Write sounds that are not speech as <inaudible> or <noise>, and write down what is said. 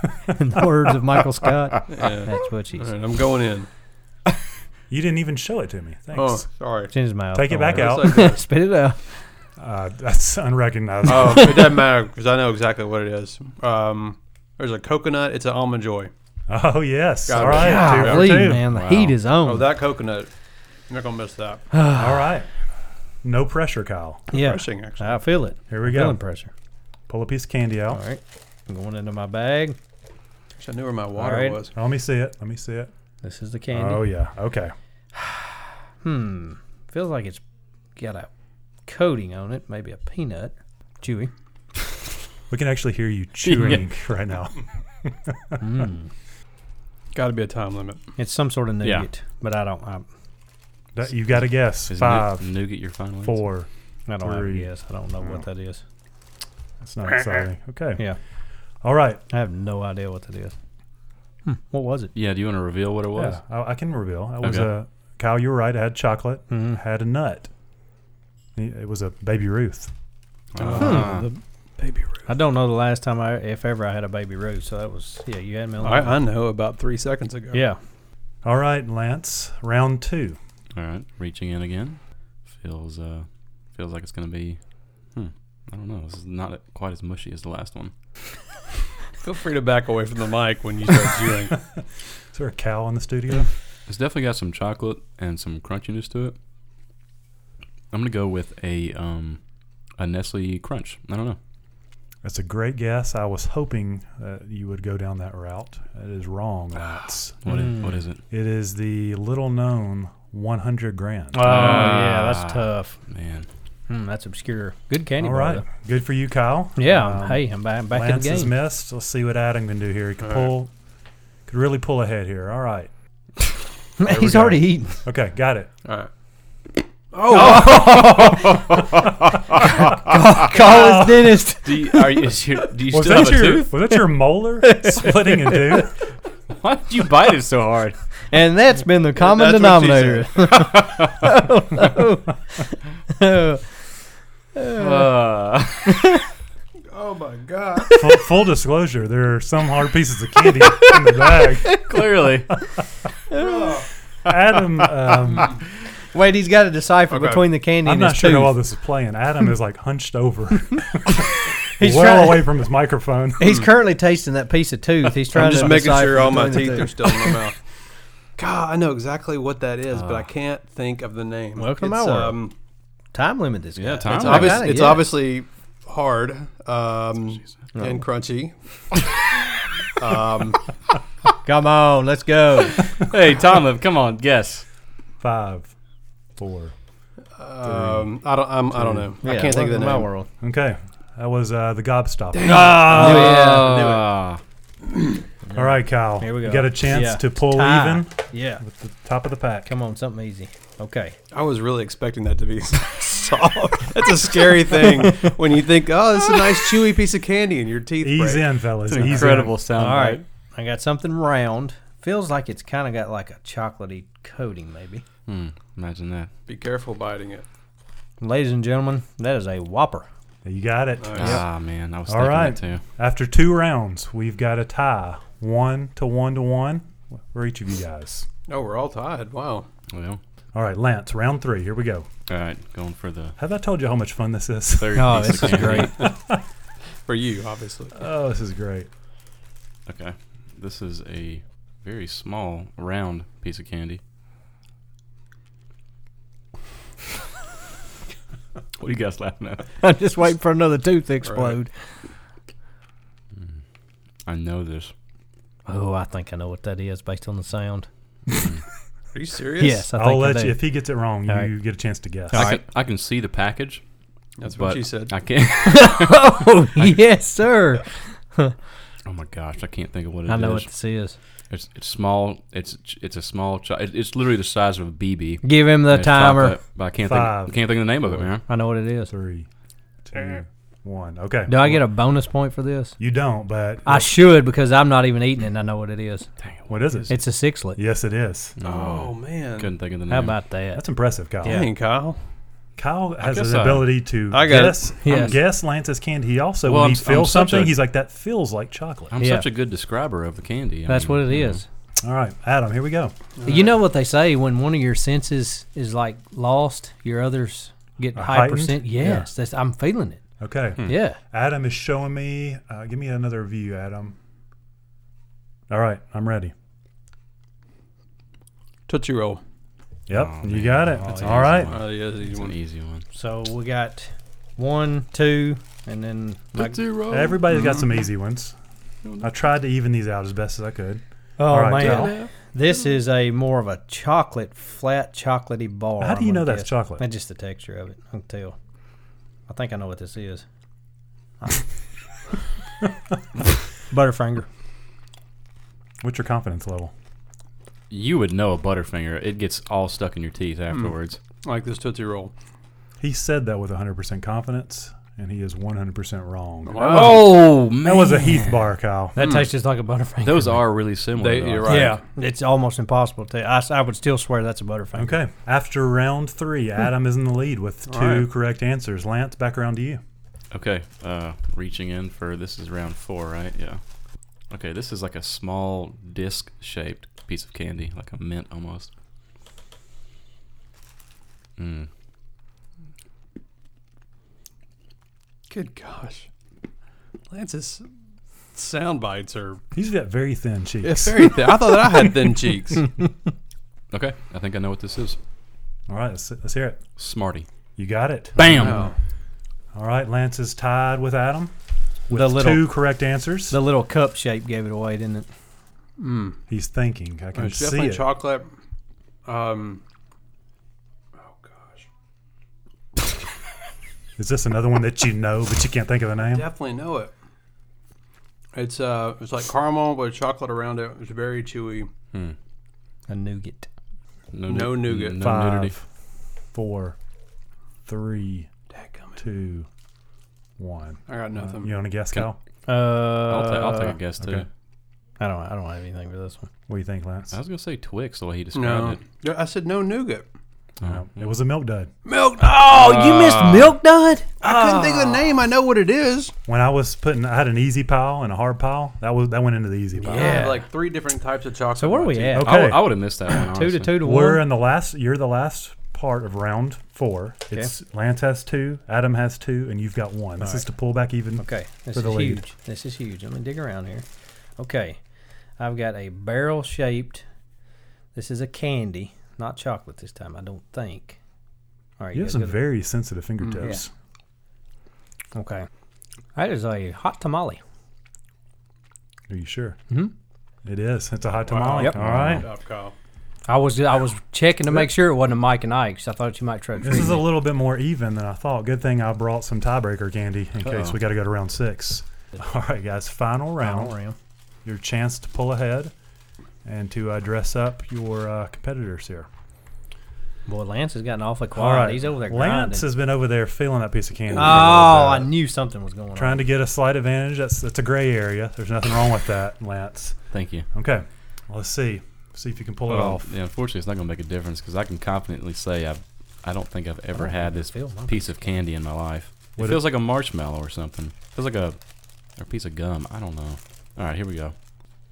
the words of Michael Scott, Yeah. that's what she All said. right, I'm going in. you didn't even show it to me. Thanks. Oh, sorry. It's in his mouth. Take it don't back worry. out. It's like that. <laughs> Spit it out. Uh, that's <laughs> unrecognizable. oh, it doesn't matter because I know exactly what it is. Um, there's a coconut. It's an almond joy. Uh, Oh, yes. Got All it. right. Golly, two for two. man, the heat is Hmm. on. Oh, that coconut. You're not gonna miss that. All right. No pressure, Kyle. yeah, Refreshing, actually. I feel it. Here we Feeling go. pressure. Pull a piece of candy out. All right, I'm going into my bag. Wish I knew where my water All right. was. Let me see it. Let me see it. This is the candy. Oh yeah. Okay. Hmm. Feels like it's got a coating on it, maybe a peanut. Chewy. We can actually hear <laughs> you chewing right now. Got to be a time limit. It's some sort of Yeah. nougat, but I don't. I, That, you got to guess. <laughs> Is Five, nou- nougat your final answer? four. I don't have a Three. guess. I don't know what that is. That's <laughs> not exciting. Okay. Yeah, All right. I have no idea what that is. Hmm. What was it? Yeah, do you want to reveal what it was? Yeah, I, I can reveal. It was Okay. a Kyle. You were right. It had chocolate. Mhm. Had a nut. It was a baby Ruth. Hmm. Uh, Ah. Baby Ruth. I don't know the last time I, if ever, I had a baby root. So that was yeah. You had me. on I, that. I know about three seconds ago. yeah. All right, Lance. Round two. All right, reaching in again. Feels uh, feels like it's gonna be. Hmm. I don't know. This is not quite as mushy as the last one. Feel free to back away from the mic when you start <laughs> chewing. Is there a cow in the <laughs> studio? It's definitely got some chocolate and some crunchiness to it. I'm gonna go with a um, a Nestle Crunch. I don't know. That's a great guess. I was hoping that you would go down that route. It is wrong, Ah, Lance. What i- what is it? it is the little known 100 grand. Oh yeah, Ah. that's tough. Man, Hmm, that's obscure. Good candy All bar. right. Good for you, Kyle. though. Yeah. Um, hey, I'm back, back in Lance the has game. missed. Let's see what Adam can do here. He can pull, could really pull ahead here. All right. we He's go. already eating. Okay, got it. All right. Call his dentist. do you, are you, is your, do you Was still that have a your tooth? was that your molar splitting in two? Why did you bite it so hard? And that's been the common That's what she denominator. <laughs> Oh, Uh, Oh my God. Full, full disclosure: there are some hard pieces of candy in the bag. clearly, <laughs> Adam, <laughs> um, no. <laughs> Wait, he's got to decipher between the candy I'm and not his sure how tooth. all this is playing. Adam is like hunched over, He's well trying- away from his microphone. He's currently tasting that piece of tooth. He's trying I'm just to making decipher sure all my between teeth the are two. still in <laughs> my mouth. God, I know exactly what that is, Ah. but I can't think of the name. Welcome to it's, my world. Um, Time limit this. yeah. guy. Time. it's limit. obvious, got it, it's yeah. obviously hard um, and crunchy. um, Come on, let's go. <laughs> hey, Tomlin, come on, guess. <laughs> Five, four. um, I don't. I'm, I don't know. I Yeah, can't think of the welcome to name. My world. Okay, that was uh, the Gobstopper. Ah! Oh, yeah. Uh, All right, Kyle, Here we You go. got a chance Yeah. to pull Tie. even Yeah. with the top of the pack. Come on, something easy. Okay. I was really expecting that to be <laughs> soft. That's a scary thing when you think, oh, this is a nice chewy piece of candy, and your teeth Ease break. in, fellas. an ease incredible In. sound. All right. I got something round. Feels like it's kind of got like a chocolatey coating, maybe. Hmm, imagine that. Be careful biting it. Ladies and gentlemen, that is a whopper. You got it. Ah, man, I was All thinking right. that too. After two rounds, we've got a tie, one to one to one for each of you guys. Oh, we're all tied. Wow. Well, All right, Lance, round three. Here we go. all right, going for the Have I told you how much fun this is? third. Oh, piece this of is candy. great. For you, obviously. <laughs> Oh, this is great. Okay, this is a very small round piece <laughs> of candy. what are you guys laughing at? <laughs> I'm just waiting for another tooth to explode. I know this. Oh, I think I know what that is based on the sound. Are you serious? Yes, I think I'll I let do. you. If he gets it wrong, you All right. get a chance to guess. I can I can see the package. That's but what she said. I can't. <laughs> <laughs> oh, yes, sir. oh my gosh, I can't think of what it is. I know what this is. It's it's small. It's it's a small. Ch- it- it's literally the size of a BB. Give him the It's timer. chocolate, But I can't Five. think. I can't think of the name of it, man. I know what it is. Three, two, one. Okay. Do I get a bonus point for this? You don't, but I should because I'm not even eating it and I know what it is. what is it? It's a sixlet. yes, it is. oh, man. Couldn't think of the name. How about that? That's impressive, Kyle. Dang, Kyle. Kyle has guess his I- ability to I got it. guess, Yes. guess Lance's candy. He also, Well, when I'm he s- I'm feels such something, a- he's like, that feels like chocolate. I'm Yeah. such a good describer of the candy. I That's mean, what it you know. is. All right, Adam, here we go. You know what they say when one of your senses is like lost, your others get Are high heightened? percent. Yes, that's, I'm feeling it. Okay. Hmm. Yeah. Adam is showing me. Uh, give me another view, Adam. All right, I'm ready. Tootsie Roll. Yep, Oh, you man. got it. That's All an right. easy one. Oh, yeah, that's an easy It's an one. easy one. So we got one, two, and then my, Zero. Mm-hmm. Everybody's got some easy ones. I tried to even these out as best as I could. Oh All right, man, Dale. this is a more of a chocolate, flat, chocolatey bar. How do I'm you gonna know that's guess. chocolate? That's just the texture of it. I can tell. I think I know what <laughs> this is. Butterfinger. What's your confidence level? You would know a Butterfinger. It gets all stuck in your teeth afterwards. Like this Tootsie Roll. He said that with 100% confidence, and he is 100% wrong. Oh man, That was a Heath bar, Kyle. That tastes just like a Butterfinger. Those are really similar. They- though. you're right. Yeah, it's almost impossible to. I, s- I would still swear that's a Butterfinger. Okay. After round three, Hmm. Adam is in the lead with two right. correct answers. Lance, back around to you. Okay, uh, reaching in for this is round four, right? Yeah. Okay, this is like a small disc shaped piece of candy, like a mint almost. Mm. Good gosh. Lance's sound bites are He's got very thin cheeks. very thin. <laughs> I thought that I had <laughs> thin cheeks. <laughs> Okay, I think I know what this is. All right, let's, let's hear it. Smarty. You got it. Bam! Oh. All right, Lance is tied with Adam with The little- two correct answers. The little cup shape gave it away, didn't it? He's thinking. I can It's see definitely it. chocolate. Um, oh gosh, Is this another one that you know but you can't think of the name? definitely know it. It's uh, it's like caramel with chocolate around it. It's very chewy. A nougat. No nu- nougat. No nudity. Five, four, three, Dadgummit. two, one. I got nothing. You want to guess, Can- Kyle? Uh, I'll, ta- I'll take a guess too. okay. I don't. I don't have anything for this one. What do you think, Lance? I was gonna say Twix the way he described No, it. Yeah, I said no nougat. No, it was a milk dud. Milk. Oh, you Uh, missed Milk Dud. I couldn't think of the name. I know what it is. When I was putting, I had an easy pile and a hard pile. That was that went into the easy pile. I have Yeah. like three different types of chocolate. So where are in my we teeth. at? Okay. I would- I would have missed that one. Two to honestly. two to We're one. in the last. You're the last part of round four. It's Lance has two, Adam has two, and you've got one. This is to pull back even. Okay, this for is the lead. huge. This is huge. Let me dig around here. Okay, I've got a barrel shaped. This is a candy, not chocolate this time. I don't think. All right, You have guys some Mm-hmm. got it? very sensitive fingertips. okay. That is a hot tamale. Are you sure? Mm-hmm. It is. It's a hot tamale. Yep. All right. Stop, Kyle. I was I was checking to make sure it wasn't a Mike and Ike 'cause I thought you might try. to This trick is a me. little bit more even than I thought. Good thing I brought some tiebreaker candy in case we got to go to round six. All right, guys. Final round. Final round. Your chance to pull ahead and to uh, dress up your uh, competitors here. Boy, Lance has gotten awfully quiet. He's over there grinding. Lance has been over there feeling that piece of candy. oh, I knew something was going on. Trying to get a slight advantage. That's that's a gray area. There's nothing wrong with that, Lance. Thank you. Okay. Let's see. See if you can pull it Well, off. Yeah, unfortunately, it's not going to make a difference because I can confidently say I've, I don't think I've ever had this feel mine. piece of candy in my life. It Would it- feels like a marshmallow or something. feels like a, or a piece of gum. I don't know. All right, here we go.